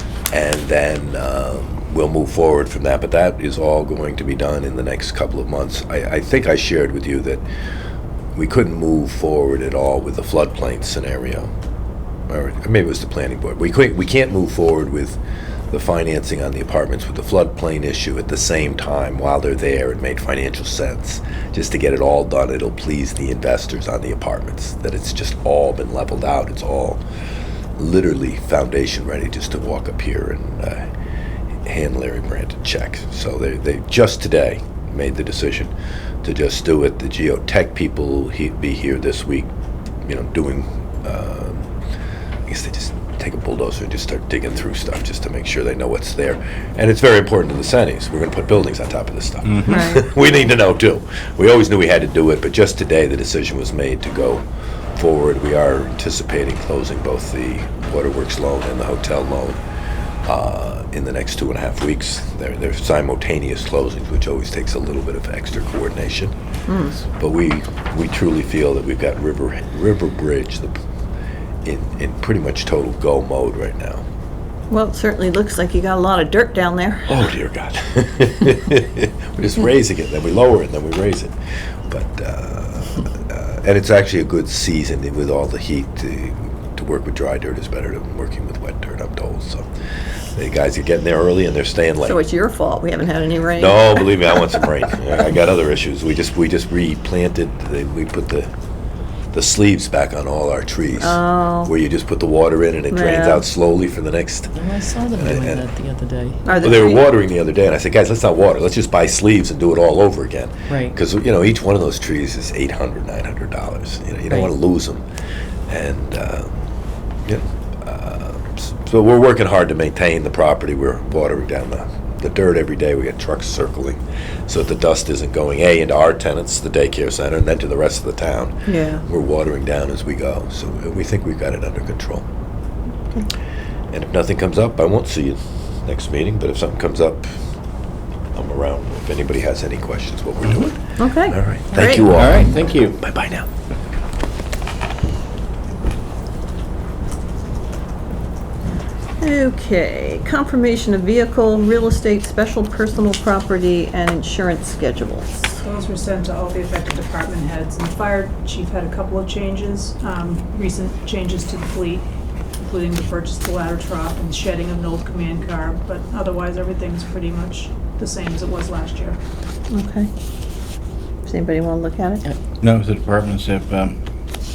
And then um, we'll move forward from that, but that is all going to be done in the next couple of months. I, I think I shared with you that we couldn't move forward at all with the floodplain scenario or maybe it was the planning board. We can't, we can't move forward with the financing on the apartments with the floodplain issue at the same time while they're there. It made financial sense. Just to get it all done, it'll please the investors on the apartments, that it's just all been leveled out. It's all literally foundation ready just to walk up here and uh, hand Larry Brandt a check. So they, they just today made the decision to just do it. The geotech people will he, be here this week, you know, doing. um I guess they just take a bulldozer and just start digging through stuff just to make sure they know what's there. And it's very important to the Sennies. We're going to put buildings on top of this stuff. Right. we need to know too. We always knew we had to do it, but just today the decision was made to go forward. We are anticipating closing both the waterworks loan and the hotel loan uh, in the next two and a half weeks. They're, they're simultaneous closings, which always takes a little bit of extra coordination. But we we truly feel that we've got River River Bridge the, in in pretty much total go mode right now. well, it certainly looks like you got a lot of dirt down there. Oh dear God! We're just raising it, then we lower it, then we raise it. But uh, uh, and it's actually a good season with all the heat. To, to work with dry dirt is better than working with wet dirt, I'm told. So the guys are getting there early and they're staying late. So it's your fault, we haven't had any rain. No, believe me, I want some rain. I I got other issues. We just, we just replanted, the- we put the, the sleeves back on all our trees. Oh. Where you just put the water in and it drains Yeah. out slowly for the next, Oh, I saw them doing and- that the other day. Are well, the they were tree- watering the other day and I said, guys, let's not water, let's just buy sleeves and do it all over again. Right. Because, you know, each one of those trees is eight hundred, nine hundred dollars. You know, you don't Right. wanna lose them. And, uh, you know, uh, s- so we're working hard to maintain the property. We're watering down the, the dirt every day. We got trucks circling. So that the dust isn't going, A, into our tenants, the daycare center, and then to the rest of the town. Yeah, We're watering down as we go. So we think we've got it under control. And if nothing comes up, I won't see you next meeting, but if something comes up, I'm around. If anybody has any questions, what we're doing. okay. All right. Great. Thank you all. All right, thank you. Bye-bye now. Okay, confirmation of vehicle, real estate, special personal property, and insurance schedules. Those were sent to all the affected department heads, and the fire chief had a couple of changes, um, recent changes to the fleet, including the purchase of the ladder truck and shedding of an old command car, but otherwise, everything's pretty much the same as it was last year. Okay. Does anybody want to look at it? No, the departments have, um,